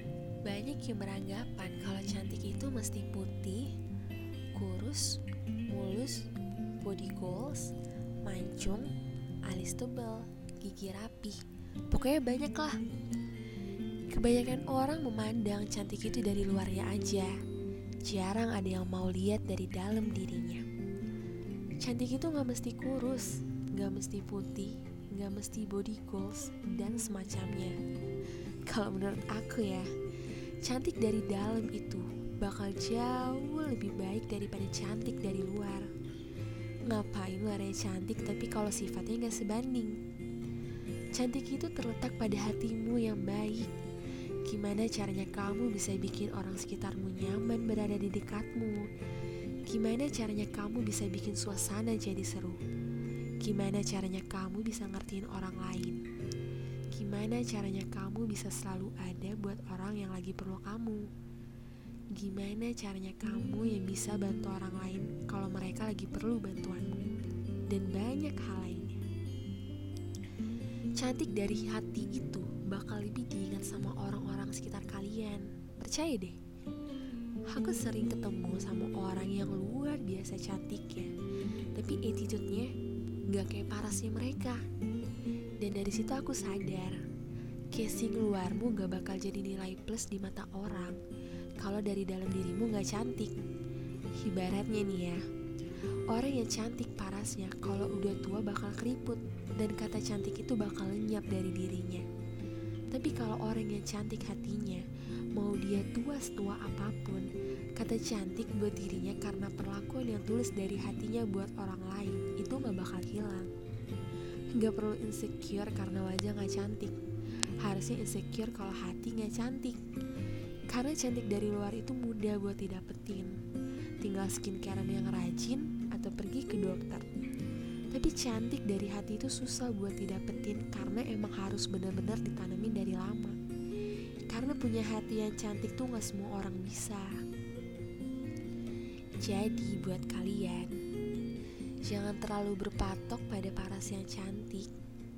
Banyak yang beranggapan kalau cantik itu mesti putih, kurus, mulus, body goals, mancung, alis tebal, gigi rapi. Pokoknya banyak lah. Kebanyakan orang memandang cantik itu dari luarnya aja. Jarang ada yang mau lihat dari dalam dirinya. Cantik itu gak mesti kurus, gak mesti putih, gak mesti body goals, dan semacamnya. Kalau menurut aku ya, cantik dari dalam itu bakal jauh lebih baik daripada cantik dari luar. Ngapain luarnya cantik tapi kalau sifatnya gak sebanding? Cantik itu terletak pada hatimu yang baik. Gimana caranya kamu bisa bikin orang sekitarmu nyaman berada di dekatmu? Gimana caranya kamu bisa bikin suasana jadi seru? Gimana caranya kamu bisa ngertiin orang lain? Gimana caranya kamu bisa selalu ada buat orang yang lagi perlu kamu? Gimana caranya kamu yang bisa bantu orang lain kalau mereka lagi perlu bantuanmu? Dan banyak hal lainnya. Cantik dari hati itu bakal lebih diingat sama orang-orang sekitar kalian. Percaya deh. Aku sering ketemu sama orang yang luar biasa cantik ya, tapi attitude-nya gak kayak parasnya mereka. Dan dari situ aku sadar, casing luarmu gak bakal jadi nilai plus di mata orang kalau dari dalam dirimu gak cantik. Ibaratnya nih ya, orang yang cantik parasnya kalau udah tua bakal keriput dan kata cantik itu bakal lenyap dari dirinya. Tapi kalau orang yang cantik hatinya, mau dia tua setua apa pun, kata cantik buat dirinya karena perlakuan yang tulus dari hatinya buat orang lain itu gak bakal hilang. Gak perlu insecure karena wajah gak cantik. Harusnya insecure kalau hati gak cantik. Karena cantik dari luar itu mudah buat didapetin. Tinggal skincare yang rajin atau pergi ke dokter. Tapi cantik dari hati itu susah buat didapetin Karena emang harus benar-benar ditanamin dari lama. Karena punya hati yang cantik tuh gak semua orang bisa. Jadi buat kalian Jangan terlalu berpatok pada paras yang cantik,